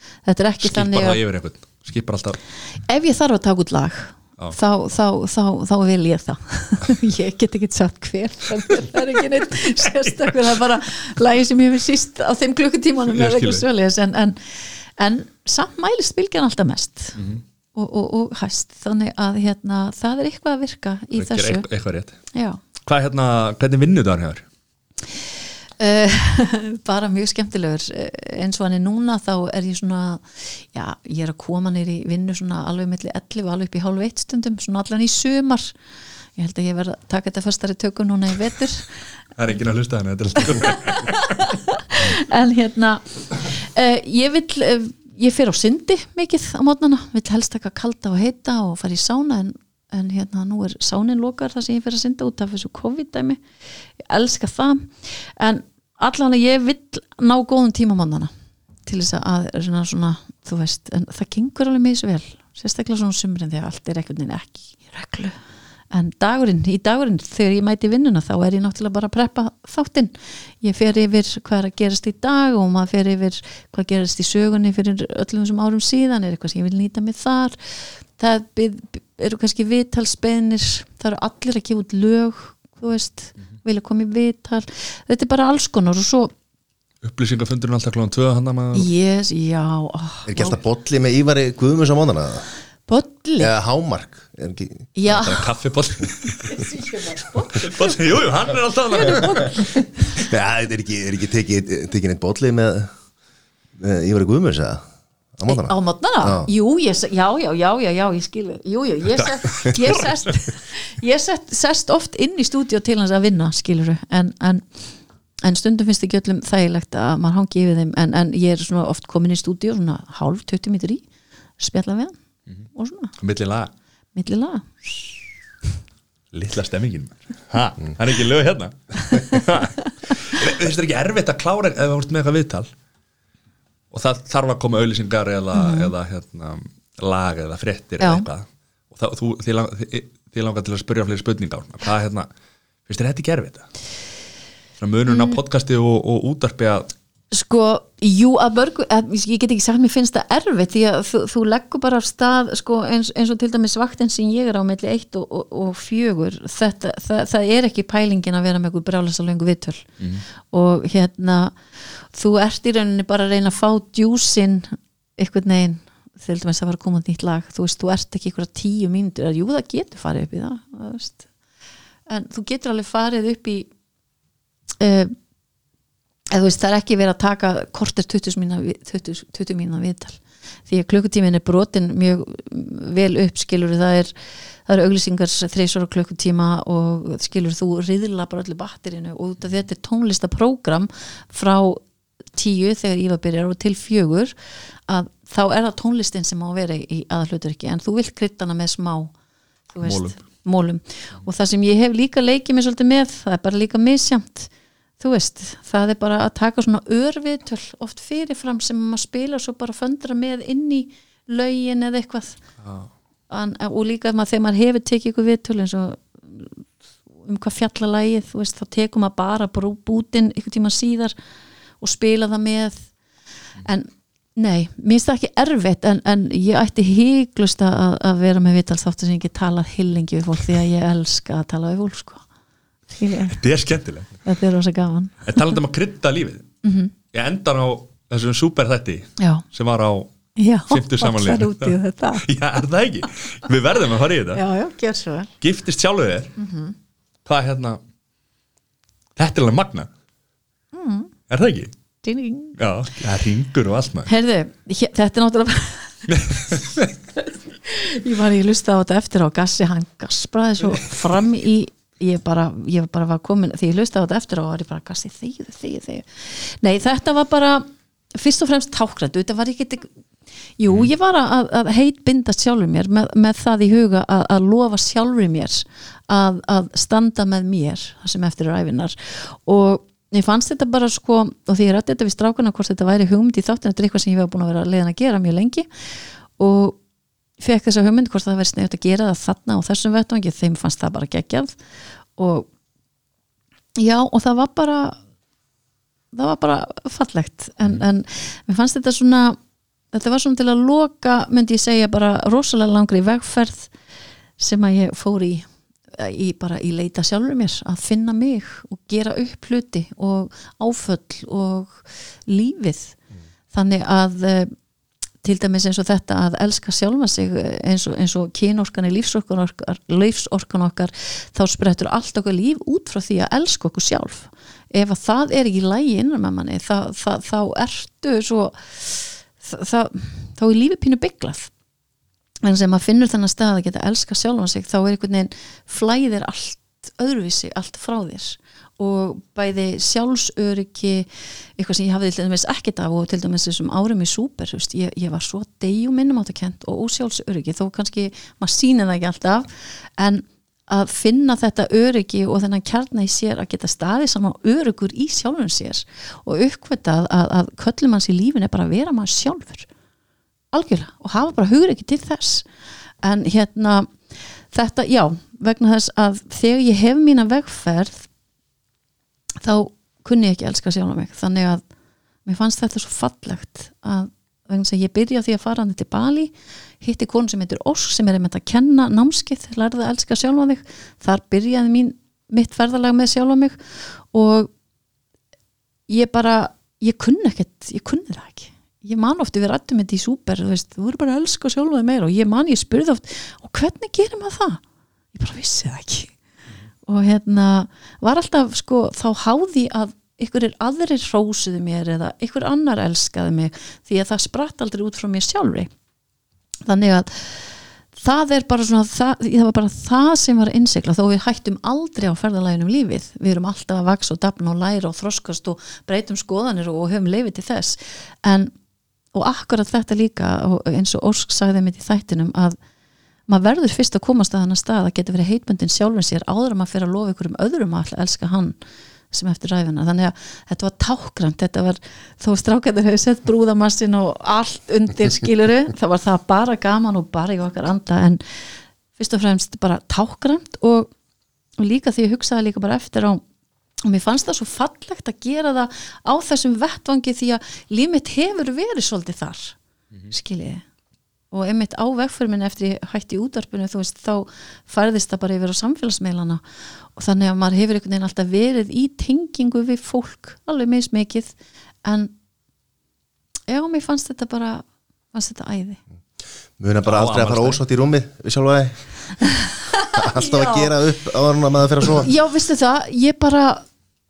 þetta er ekki skipar þannig það að yfir einhvern? Skipar alltaf ef ég þarf að taka út lag þá, þá, þá, þá vil ég það. Ég get ekki sagt hver það er ekki neitt sérstakur það er bara lagi sem ég hefur síst á þeim klukkutímanum en, en, en samt mælist bylgjan alltaf mest. Mhm. Og, og, og hæst. Þannig að hérna, það er eitthvað að virka í Gera þessu. hvað hérna, hvernig vinnu það hér? Uh, bara mjög skemmtilegur. Eh, eins og hann er núna þá er ég svona já, ég er að koma neyri í vinnu svona alveg milli 11 og alveg upp í hálf eitt stundum svona allan í sumar. Ég held að ég verð að taka þetta fastari tökum núna í vetur. Það er enginn að hlusta alltaf en hérna uh, ég vil uh, ég fer á syndi mikið á mótnana vil helst taka kalda og heita og fara í sána en, en hérna nú er sánin lokar þar sem ég fer að synda út af þessu COVID-dæmi. Ég elska það. En allan að ég vil ná góðum tíma mótnana til þess að svona, svona, þú veist, en það gengur alveg mjög svo vel sérstaklega svona á sumrin þegar allt er ekkert neginn ekki í reglu en dagurinn, í dagurinn þegar ég mæti vinnuna þá er ég náttúrulega bara að preppa þáttinn. Ég fer yfir hvað er að gerast í dag og maður fer yfir hvað gerast í sögunni fyrir öllum þessum árum síðan er eitthvað sem ég vil nýta mig þar. Það byð, eru kannski viðtalsbeinir það eru allir að gefa út lög þú veist, vilja koma í viðtal. Þetta er bara alls konar og svo upplýsingafundurinn alltaf klóðan 2 hann að yes, já, oh, Er ekki alltaf bolli með Ívari Guðmunds á mónana? bolli? Eða hámark? Er ekki... já, það er kaffiboll. Jú, jú, hann er alltaf þetta er ekki, er ekki tekið, tekið neitt bolli með, með Ívari Guðmunds eða? Á mótana? á mótnana? Jú, ég, já, já, já, já, já, ég skil Jú, jú, ég, set, ég, sest, ég set, sest oft inn í stúdíu til hans að vinna, skiluru en, en, en stundum finnst ekki öllum þægilegt að maður hangi yfir þeim. En, en ég er svona oft komin í stúdíu svona hálf, 20 mítur í spjalla við hann og svona, milli lag, milli laga. Litla stemmingin hann er ekki lög hérna? Þú veist það ekki erfitt að klára ef það vorst með eitthvað viðtal? Og það þarf að koma auðlýsingar eða, eða hérna, lag eða fréttir Já. eða eitthvað. Og það, þú, þið, lang, þið, þið langar til að spyrja fleiri spurningar. Hvað hérna, finnst þér þetta ekki erfitt? Munurinn á podcasti og, og útarpi að Sko, jú, að mörgu að, ég get ekki sagt, mér finnst það erfitt því að þú, þú leggur bara af stað sko, eins, eins og til dæmis vaktin sem ég er á melli eitt og, og, og fjögur þetta, það, það er ekki pælingin að vera með eitthvað brálasa löngu viðtöl. Og hérna þú ert í rauninni bara að reyna að fá djúsin einhvern veginn til dæmis að fara að koma nýtt lag. Þú veist, þú ert ekki einhverja tíu mínútur jú, það getur farið upp í það, það en þú getur alveg farið upp í uh, eða þú veist það er ekki verið að taka kortir 20 mína, 20, 20 mína viðtal. Því að klukkutímin er brotin mjög vel upp skilur það er, það er auglýsingar þreysor klukkutíma og skilur þú riðla bara öllu batterinu og þetta er tónlistaprógram frá tíu þegar Ívar byrjar og til fjögur að þá er það tónlistin sem á að vera í aðalhuturki en þú vilt kryddana með smá veist, Mólum. mólum og það sem ég hef líka leikið mér svolítið með það er bara líka misjamt þú veist, það er bara að taka svona örviðtöl oft fyrirfram sem maður spila svo bara föndra með inn í lögin eða eitthvað. An, og líka maður, þegar maður hefur tekið ykkur viðtöl eins og um hvað fjallalægið, þú veist, þá tekum maður bara brú- bútinn ykkur tíma síðar og spila það með. En nei, mér finnst það ekki erfitt en, en ég ætti híglust að, að vera með viðtalsþáttur sem ég get talað hillingi við fólk því að ég elska að tala við fólk sko. Þetta er skemmtilegt. Þetta er rosa gaman. En talandi um að krydda lífið. Mhm. Ég endan á þessum super þætti Já, sem var á í þetta. Já, er það ekki? Við verðum að fara í þetta. Já, já, Giftist sjálfur þér. Mhm. Hvað er hérna Þetta er alveg magna Mhm. Er það ekki? Já, það ringur og allt maður. Þetta er náttúrulega Ég var í lusta á þetta eftir á gassi hann gaspraði svo fram í ég bara, ég bara var komin því ég lusta á þetta eftir á var ég bara gassi þegið, þegið, þegið Nei, þetta var bara fyrst og fremst tákrætt, þetta var ekki Jú, ég var að, að heitbindast sjálfur mér með, með það í huga að, að lofa sjálfur mér að, að standa með mér það sem eftir er æfinar og ég fannst þetta bara sko og því ég rætti þetta við strákuna hvort þetta væri hugmynd í þáttin þetta er eitthvað sem ég hef búin að vera leiðin að gera mjög lengi. Og fekk þessa hugmynd hvort það væri snögt að gera það þarna og þessum vettvangi þeim fannst það bara geggjað. Og já og það var bara það var bara fallegt. En, en mér fannst þetta svona þetta var svona til að loka myndi ég segja bara rosalega langri vegferð sem að ég fór í í bara í leita sjálfur mér að finna mig og gera upp hluti og áföll og lífið. Þannig að eh, til dæmis eins og þetta að elska sjálfa sig eh, eins og, eins og kynorkan í lífsorkan okkar, lífsorkan okkar þá sprettur allt okkur líf út frá því að elska okkur sjálf. Ef að það er ekki lægi innan með manni þá, þá, þá ertu svo það, það, þá er lífið pínu bygglað en sem maður finnur þennan stað að geta elska sjálfan sig þá er einhvern veginn flæðir allt öðruvísi, allt frá þér og bæði sjálfsöryggi eitthvað sem ég hafði til dæmis ekkert af og til dæmis þessum árum í súper ég, ég var svo degjum minnum áttakent og ósjálfsöryggi þó kannski maður sýnir það ekki alltaf en að finna þetta öryggi og þennan kjarna í sér að geta staðið saman öryggur í sjálfun sér og uppkvæmtað að, að köllum hans í lífin er bara að vera maður sjálfur algjörlega og hafa bara hugur ekki til þess. En hérna þetta, já, vegna þess að þegar ég hef mína vegferð þá kunni ég ekki elska sjálf mig. Þannig að mér fannst þetta svo fallegt að vegna að ég byrja því að fara hann til Bali hitti konu sem heitir Ósk sem er einmitt að kenna námskið, lærði að elska sjálfa þig þar byrjaði mín, mitt ferðalag með sjálfa mig og ég bara ég kunni ekkert, ég kunni það ekki. Ég man oft við rættum þetta í súper þú veist, þú eru bara að elska sjálfa þig meira og ég man, ég spurði oft, og hvernig gerir maður það? Ég bara vissi það ekki og hérna var alltaf sko þá háði að ykkur er aðrir hrósuðu mér eða ykkur annar elskaði mig því að það spratt aldrei út frá mér sjálfri. Þannig að það er bara svona það, það var bara það sem var innsikla þó við hættum aldrei á ferðalæginum lífið. Við erum alltaf að vaksa og dafna og læra og þroskast og breytum skoðanir og höfum leifið til þess. En og akkurat þetta líka eins og Ósk sagði mitt í þættinum að maður verður fyrst að komast að hann að stað að geta verið heitbundin sjálfum sér áður að maður fyrir að lofa ykkur um öðrum að elska hann sem eftir ræfina þannig að þetta var tákrænt þetta var, þó strákættir hefur sett brúðamassin og allt undir skiluru þá var það bara gaman og bara í okkar anda en fyrst og fremst bara tákrænt og, og líka því ég hugsaði líka bara eftir á og mér fannst það svo fallegt að gera það á þessum vettvangi því að límitt hefur verið svolítið þar skiljiði og einmitt á vegförminn eftir ég hætti í útvarpinu þú veist þá færðist það bara yfir á samfélagsmeilana og þannig að maður hefur einhvern veginn alltaf verið í tengingu við fólk alveg mismikið en já, mér fannst þetta bara fannst þetta æði. Muna bara Já, aldrei að fara ósátt í rúmið við sjálfa þig. Alltaf að gera upp áður en að maður fyrir að sofa. Já, veistu það, ég bara